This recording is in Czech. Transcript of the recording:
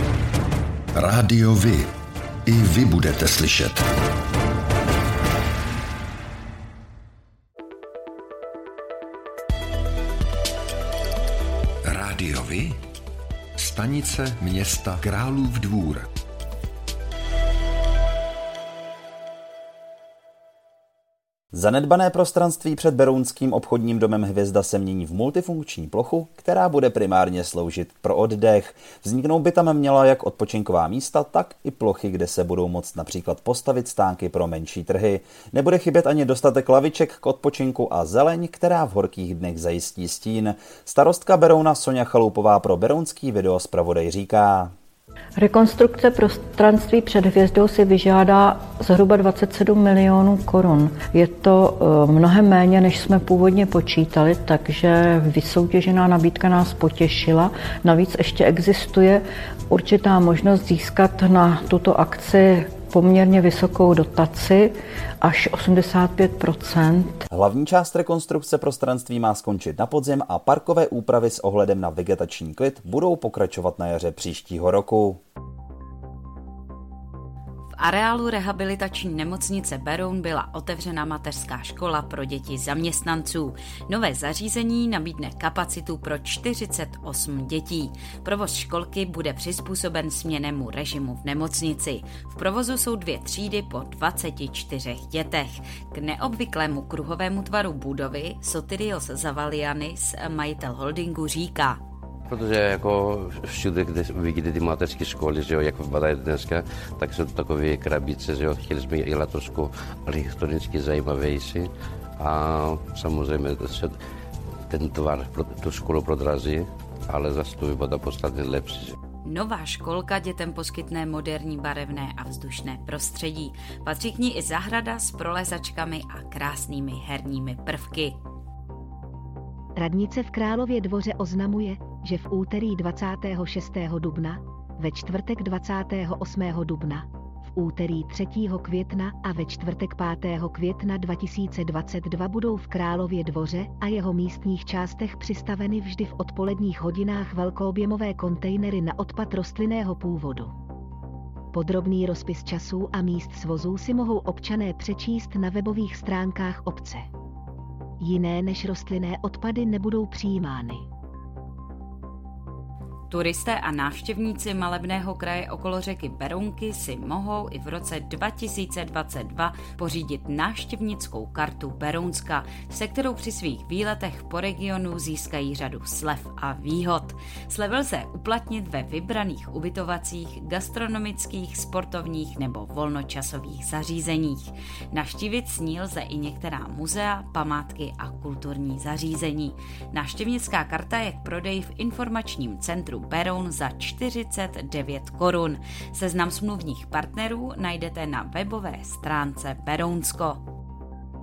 Rádio Vy. I vy budete slyšet. Rádio Vy. Stanice města Králův dvůr. Zanedbané prostranství před Berounským obchodním domem Hvězda se mění v multifunkční plochu, která bude primárně sloužit pro oddech. Vzniknout by tam měla jak odpočinková místa, tak i plochy, kde se budou moct například postavit stánky pro menší trhy. Nebude chybět ani dostatek laviček k odpočinku a zeleň, která v horkých dnech zajistí stín. Starostka Berouna Sonja Chaloupová pro Berounský video zpravodaj říká. Rekonstrukce prostranství před hvězdou si vyžádá zhruba 27 milionů korun. Je to eh, mnohem méně, než jsme původně počítali, takže vysoutěžená nabídka nás potěšila. Navíc ještě existuje určitá možnost získat na tuto akci poměrně vysokou dotaci, až 85% Hlavní část rekonstrukce prostranství má skončit na podzim a parkové úpravy s ohledem na vegetační klid budou pokračovat na jaře příštího roku areálu rehabilitační nemocnice Beroun byla otevřena mateřská škola pro děti zaměstnanců. Nové zařízení nabídne kapacitu pro 48 dětí. Provoz školky bude přizpůsoben směnému režimu v nemocnici. V provozu jsou dvě třídy po 24 dětech. K neobvyklému kruhovému tvaru budovy Sotirios Zavalianis, majitel holdingu, říká – Protože jako všude, kde vidíte ty mateřské školy, že jo, jak vypadají dneska, tak jsou to takové krabice, že jo, chtěli jsme i trošku elektronicky zajímavější a samozřejmě se ten tvar pro tu školu prodrazí, ale zase to vypadá podstatně lepší. Nová školka dětem poskytne moderní barevné a vzdušné prostředí. Patří k ní i zahrada s prolezačkami a krásnými herními prvky. Radnice v Králově dvoře oznamuje, že v úterý 26. dubna, ve čtvrtek 28. dubna, v úterý 3. května a ve čtvrtek 5. května 2022 budou v Králově dvoře a jeho místních částech přistaveny vždy v odpoledních hodinách velkoobjemové kontejnery na odpad rostlinného původu. Podrobný rozpis časů a míst svozů si mohou občané přečíst na webových stránkách obce. Jiné než rostlinné odpady nebudou přijímány. Turisté a návštěvníci malebného kraje okolo řeky Berounky si mohou i v roce 2022 pořídit návštěvnickou kartu Berounska, se kterou při svých výletech po regionu získají řadu slev a výhod. Slevy lze uplatnit ve vybraných ubytovacích, gastronomických, sportovních nebo volnočasových zařízeních. Navštívit s ní lze i některá muzea, památky a kulturní zařízení. Návštěvnická karta je k prodeji v informačním centru Beroun za 49 korun. Seznam smluvních partnerů najdete na webové stránce Berounsko.